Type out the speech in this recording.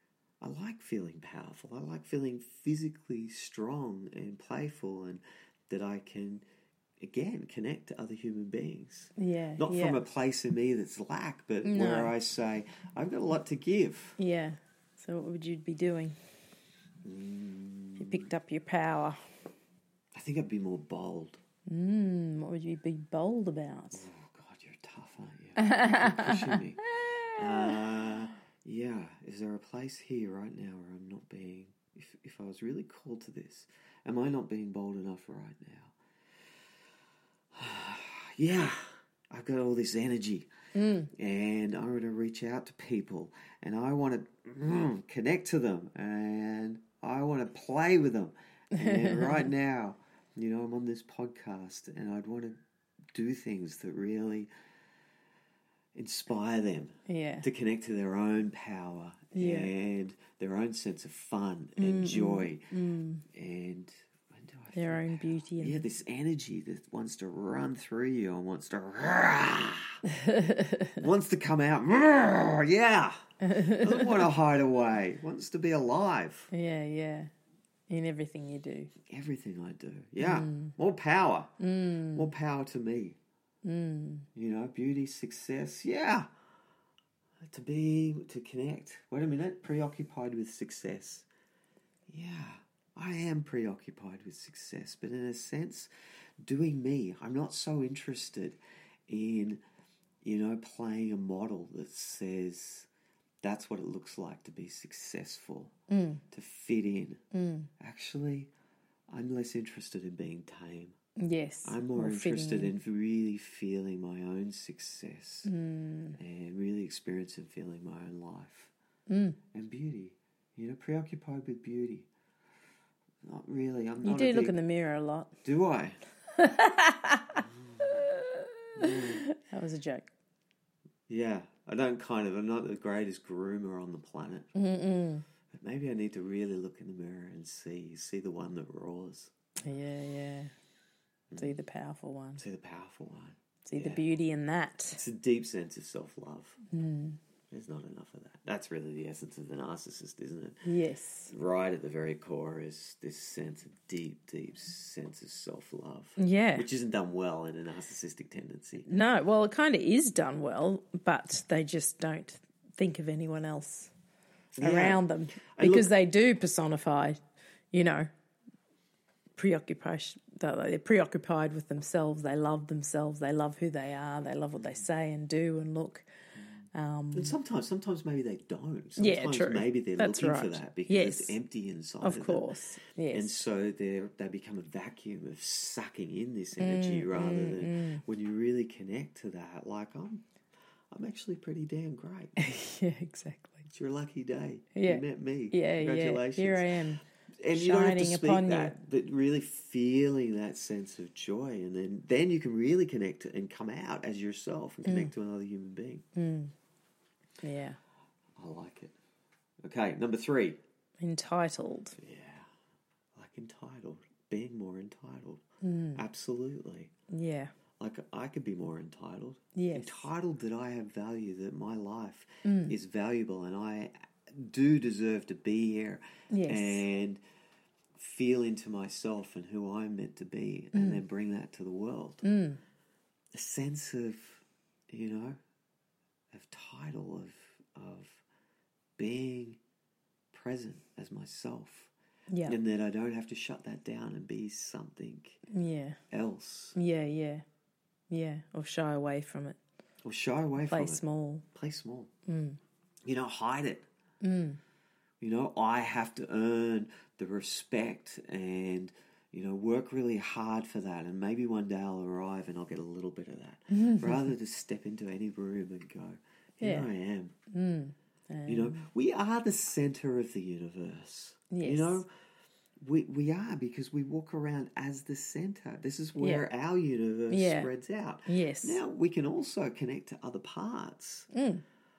I like feeling powerful. I like feeling physically strong and playful and that I can again connect to other human beings. Yeah, Not yeah. from a place in me that's lack, but where I say, I've got a lot to give. Yeah. So what would you be doing? If you picked up your power. I think I'd be more bold. And what would you be bold about? Oh God, you're tough, aren't you? You're pushing me. Uh, yeah. Is there a place here right now where I'm not being? If if I was really called to this, am I not being bold enough right now? yeah. I've got all this energy, and I want to reach out to people, and I want to mm, connect to them, and I want to play with them. And right now, you know, I'm on this podcast, and I'd want to do things that really inspire them Yeah. to connect to their own power Yeah. and their own sense of fun and joy and when do I Their feel own power? beauty and- yeah this energy that wants to run through you and wants to rah, wants to come out rah, yeah doesn't want to hide away wants to be alive Yeah, yeah. In everything you do. everything I do. Yeah, more power, more power to me. Mm. You know, beauty, success. Yeah, to be to connect. Wait a minute, preoccupied with success. Yeah, I am preoccupied with success, but in a sense, doing me. I'm not so interested in you know playing a model that says. That's what it looks like to be successful, to fit in. Actually, I'm less interested in being tame. Yes. I'm more or fitting interested in really feeling my own success Hmm. and really experiencing feeling my own life Hmm. and beauty. You know, preoccupied with beauty. Not really. I'm You not. do a look big- in the mirror a lot. Do I? Mm. That was a joke. Yeah, I don't kind of. I'm not the greatest groomer on the planet. But maybe I need to really look in the mirror and see see the one that roars, Yeah, yeah. See the powerful one. see the powerful one. See the Yeah. beauty in that. It's a deep sense of self love. Hmm. There's not enough of that. That's really the essence of the narcissist, isn't it? Yes. Right at the very core is this sense of deep, deep sense of self love. Yeah. Mm. Which isn't done well in a narcissistic tendency. No, well, it kind of is done well, but they just don't think of anyone else around them And because look- they do personify, you know, preoccupation. that They're preoccupied with themselves. They love themselves. They love who they are. They love what they say and do and look. And sometimes, sometimes maybe they don't. Sometimes Yeah, true. maybe they're That's looking for right. that because it's Yes. empty inside Of them. course, yes. And so they they become a vacuum of sucking in this Mm, energy rather than when you really connect to that, like I'm I'm actually pretty damn great. yeah, exactly. It's your lucky day. Yeah. You met me. Yeah, yeah. Congratulations. Here I am. And you don't have to shining speak upon you. that, but really feeling that sense of joy. And then, then you can really connect to- and come out as yourself Mm. and connect to another human being. Yeah, I like it. Okay, number three. entitled. Like entitled. Being more entitled. Mm. Absolutely. Yeah, Like I could be more entitled. Yes. Mm. Entitled that I have value, that my life is valuable and I do deserve to be here. Yes. And feel into myself and who I'm meant to be Mm. and then bring that to the world. A sense of, you know, of title, of of being present as myself. yeah, And that I don't have to shut that down and be something yeah, else. yeah, yeah, yeah. Or shy away from it. Or shy away from Play it. small. play small. Mm. You know, hide it. You know, I have to earn the respect and, you know, work really hard for that. And maybe one day I'll arrive and I'll get a little bit of that. Rather than step into any room and go, here Yeah. Mm. I am. you know, we are the center of the universe. You Yes. know, we, we are because we walk around as the center. This is where our universe Yeah. spreads out. Yes. Mm. Now we can also connect to other parts